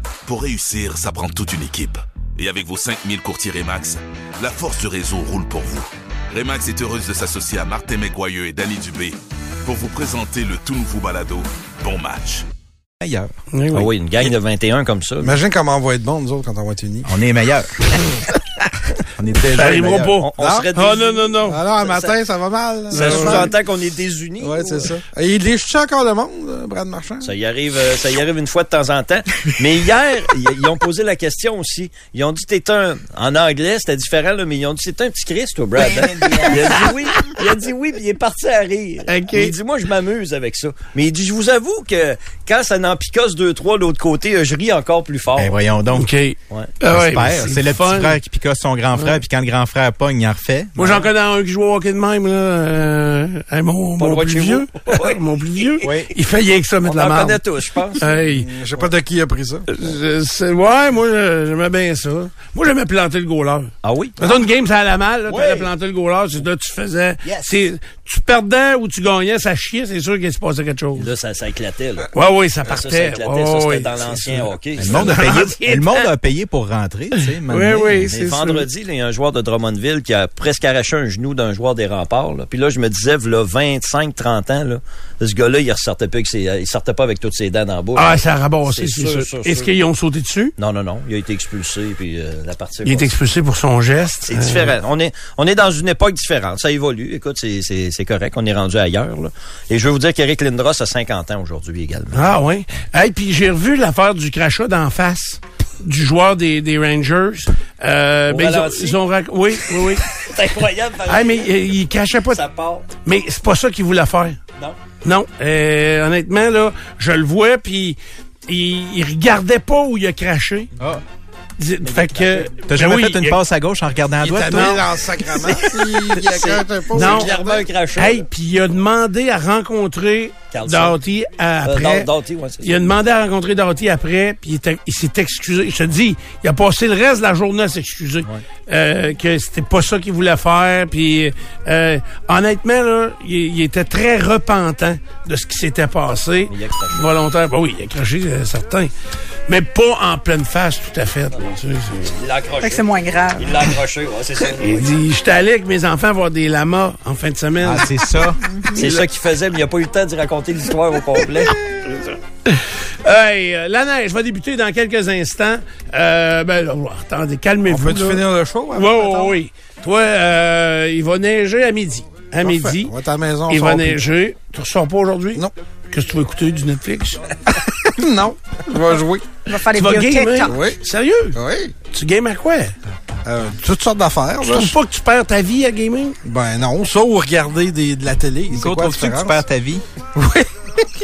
pour réussir, ça prend toute une équipe. Et avec vos 5000 courtiers Remax, la force du réseau roule pour vous. Remax est heureuse de s'associer à Martin Mégoyeux et Danny Dubé pour vous présenter le tout nouveau balado Bon Match. Meilleur. Oui, oui. Ah oui, une gang de 21 comme ça. Imagine comment on va être bon, nous autres, quand on va être unis. On est meilleur. on est déjà J'arriverai meilleurs. pas. Ben, On, on serait Ah désunis. non, non, non. Alors, un Ça- matin, ça, va mal. Ça va mal. sous-entend qu'on est désunis. Ouais, c'est ça. Et il déchire encore le monde, euh, Brad Marchand. Ça y arrive, euh, ça y arrive une fois de temps en temps. Mais hier, ils ils ont posé la question aussi. Ils ont dit t'es un en anglais, c'était différent là, mais ils ont dit c'est un petit Christ, toi, Brad. hein? Il a dit oui, il a dit oui, puis il est parti à rire. Ok. Il dit moi je m'amuse avec ça. Mais il dit je vous avoue que quand ça n'en picosse deux trois de l'autre côté, euh, je ris encore plus fort. Ben voyons donc. OK. Ah Ouais. J'espère. c'est le fun. petit frère qui picosse son grand frère, puis quand le grand frère pogne, il en refait. Moi, j'en connais un qui joue au hockey de même, là. Euh, hey, mon, Pas le mon droit de plus chez vieux. vous. Oui. mon plus vieux. Oui. Il fait rien que ça, On mettre de la en connaît marde. tous, je pense. Euh, Hey. Euh, Je sais pas de qui a pris ça. Je- c'est- ouais, moi, euh, j'aimais bien ça. Moi, j'aimais planter le goaler. Ah oui. euh, Mettons une game, ça allait mal, là, Oui. t'allais planter le goaler, c'est là, tu faisais, Yes. c'est, tu perdais ou tu gagnais, ça chiait, c'est sûr qu'il se passait quelque chose. Là ça, ça éclatait. Là. Ouais, ouais, ça Ça, ça partait. éclatait. Ouais, ça c'était ouais, dans Oh, c'est l'ancien sûr. hockey. Le monde a payé, Ancien le monde a payé pour rentrer, tu sais. Oui, maintenant. oui, Mais c'est sûr. vendredi, il y a un joueur de Drummondville qui a presque arraché un genou d'un joueur des remparts. là. Puis là, je me disais, v'là 25, 30 ans, là, ce gars-là, il ressortait pas avec ses, il sortait pas avec toutes ses dents dans la bouche. Ah, ça a C'est rabassé, c'est sûr, sûr. sûr, Est-ce sûr. qu'ils ont sauté dessus? Non, non, non. Il a été expulsé, puis euh, la partie. Il est expulsé pour son geste. c'est Euh, différent. On est, on est dans une époque différente. Ça évolue. Écoute, c'est, c'est, c'est correct. On est rendu ailleurs. Là. Et je veux vous dire qu'Éric Lindros a 50 ans aujourd'hui également. Ah oui. Hey, puis j'ai revu l'affaire du crachat d'en face du joueur des, des Rangers. Euh, Au ben, ils ont, ralenti. ils ont rac- oui, oui, oui. C'est incroyable. hey, mais euh, il crachait pas. ça part. Mais c'est pas ça qu'il voulait faire. Non. Non. Euh, honnêtement, là, je le vois, puis il, il regardait pas où il a craché. Ah. Il- Fait que. T'as ben jamais oui, fait une il a- passe à gauche en regardant à Il droite, t'a mis toi? dans le sacrement. Il y a quelqu'un pas. Non. Clairement un crachat. Hey, puis il a demandé à rencontrer Carlson. Doughty à- Euh, après. Doughty, ouais, c'est ça. Il a demandé à rencontrer Doughty après, puis il, était- il s'est excusé. Je te dis, il a passé le reste de la journée à s'excuser. Euh, que c'était pas ça qu'il voulait faire, puis euh, honnêtement, là, il, il était très repentant de ce qui s'était passé. Il a craché. Volontaire. Bah oui, il a craché, euh, certain. Mais pas en pleine face, tout à fait. là, tu sais, c'est- Il l'a accroché. Fait que c'est moins grave. Il l'a accroché, ouais, c'est ça. il dit, j'étais allé avec mes enfants voir des lamas en fin de semaine. Ah, c'est ça. C'est ça qu'il faisait, mais il n'a pas eu le temps d'y raconter l'histoire au complet. Hey, euh, la neige va débuter dans quelques instants. Euh, ben, là, attendez, On calmez-vous. peut-tu là. finir le show? Oui, oui, oui. Toi, euh, il va neiger à midi. À midi, On va être à la maison. on il va sort plus. neiger. Tu ressors pas aujourd'hui? Non. Qu'est-ce que tu vas écouter du Netflix? Non. Je vais jouer. Il va faire des tu vas vidéos gamer? TikTok. Oui. Sérieux? Oui. Tu games à quoi? Euh, toutes sortes d'affaires. Tu là. trouves pas que tu perds ta vie à gaming? Ben non. Ça ou regarder des- de la télé. C'est Nico, quoi la trouves-tu que tu perds ta vie?